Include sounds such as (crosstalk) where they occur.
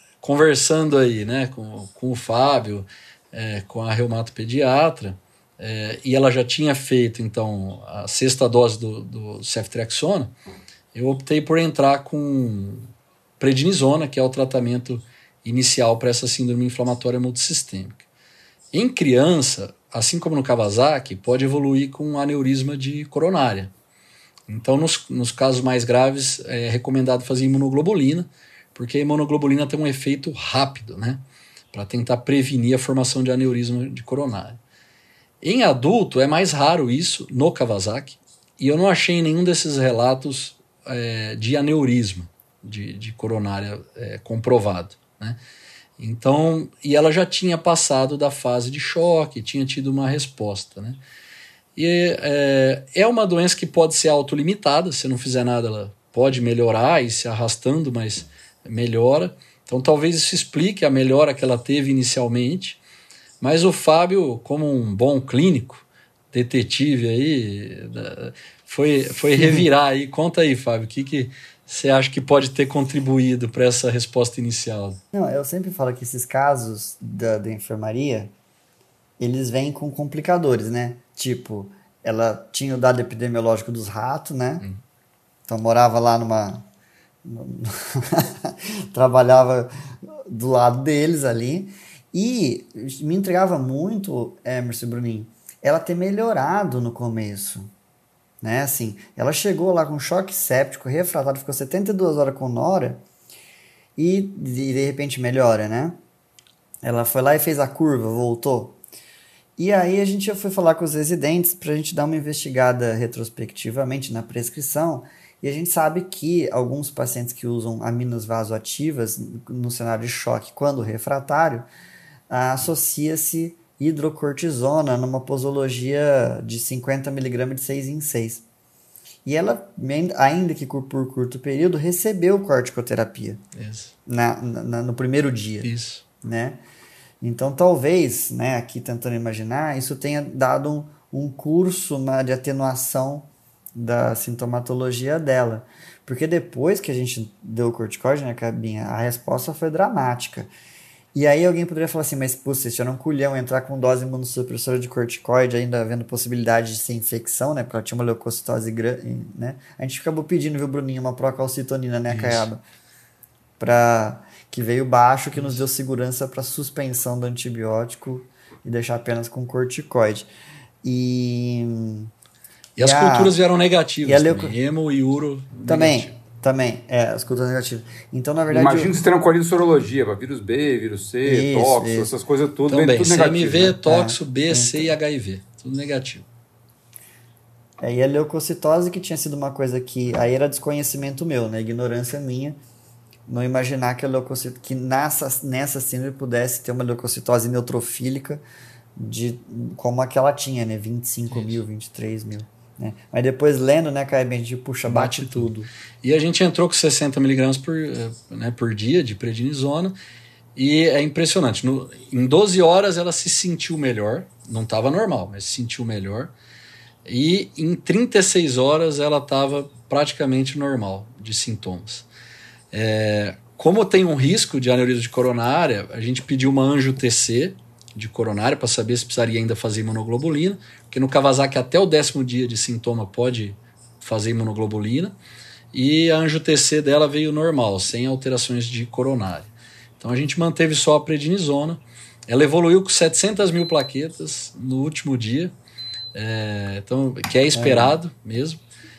conversando aí né, com, com o Fábio, é, com a reumatopediatra, é, e ela já tinha feito então a sexta dose do, do ceftriaxona, eu optei por entrar com prednisona, que é o tratamento inicial para essa síndrome inflamatória multissistêmica. Em criança, assim como no Kawasaki, pode evoluir com aneurisma de coronária. Então, nos, nos casos mais graves, é recomendado fazer imunoglobulina, porque a imunoglobulina tem um efeito rápido, né? Para tentar prevenir a formação de aneurisma de coronária. Em adulto é mais raro isso no Kawasaki e eu não achei nenhum desses relatos é, de aneurisma de, de coronária é, comprovado. Né? Então, e ela já tinha passado da fase de choque, tinha tido uma resposta. Né? E é, é uma doença que pode ser autolimitada, se não fizer nada, ela pode melhorar e se arrastando, mas melhora. Então, talvez isso explique a melhora que ela teve inicialmente mas o Fábio, como um bom clínico, detetive aí, foi, foi revirar aí. Conta aí, Fábio, o que, que você acha que pode ter contribuído para essa resposta inicial? Não, eu sempre falo que esses casos da, da enfermaria, eles vêm com complicadores, né? Tipo, ela tinha o dado epidemiológico dos ratos, né? Hum. Então morava lá numa. (laughs) trabalhava do lado deles ali. E me entregava muito, Emerson Bruninho, ela ter melhorado no começo. Né? Assim, ela chegou lá com choque séptico, refratário, ficou 72 horas com Nora e de, repente melhora, né? Ela foi lá e fez a curva, voltou. E aí a gente foi falar com os residentes para a gente dar uma investigada retrospectivamente na prescrição. E a gente sabe que alguns pacientes que usam aminas vasoativas no cenário de choque quando refratário, associa-se hidrocortisona numa posologia de 50 mg de 6 em 6. E ela, ainda que por curto período, recebeu corticoterapia na, na, no primeiro dia. Isso. Né? Então, talvez, né, aqui tentando imaginar, isso tenha dado um, um curso de atenuação da sintomatologia dela. Porque depois que a gente deu o corticóide, né, Cabinha, a resposta foi dramática. E aí alguém poderia falar assim, mas pô, se um culhão entrar com dose imunossupressora de corticoide, ainda havendo possibilidade de ser infecção, né? Porque ela tinha uma leucocitose grande, né? A gente acabou pedindo, viu, Bruninho, uma procalcitonina, né, Caiaba? Pra... Que veio baixo, que nos deu segurança para suspensão do antibiótico e deixar apenas com corticoide. E... E, as a... culturas vieram negativas e leuco... hemo e uro Também, negativo. Também, é, as culturas negativas. Então, na verdade. Imagina eu... que você colhido sorologia, para vírus B, vírus C, isso, toxo, isso. essas coisas tudo. Também, tudo CMV, negativo, né? toxo, é, B, C e HIV. Tudo negativo. É, e a leucocitose que tinha sido uma coisa que aí era desconhecimento meu, né? Ignorância minha. Não imaginar que a leucocitose, que nessa, nessa síndrome pudesse ter uma leucocitose neutrofílica de como aquela tinha, né? 25 Isso. mil, 23 mil. Né? Mas depois lendo, né, Caio, a gente puxa, bate, bate tudo. tudo. E a gente entrou com 60 miligramas por, eh, né, por dia de prednisona e é impressionante. No, em 12 horas ela se sentiu melhor, não estava normal, mas se sentiu melhor. E em 36 horas ela estava praticamente normal de sintomas. É, como tem um risco de aneurisma de coronária, a gente pediu uma anjo TC de coronária para saber se precisaria ainda fazer imunoglobulina, porque no Kawasaki até o décimo dia de sintoma pode fazer imunoglobulina, e a anjo TC dela veio normal, sem alterações de coronária. Então a gente manteve só a prednisona, ela evoluiu com 700 mil plaquetas no último dia, é, então, que é esperado é. mesmo,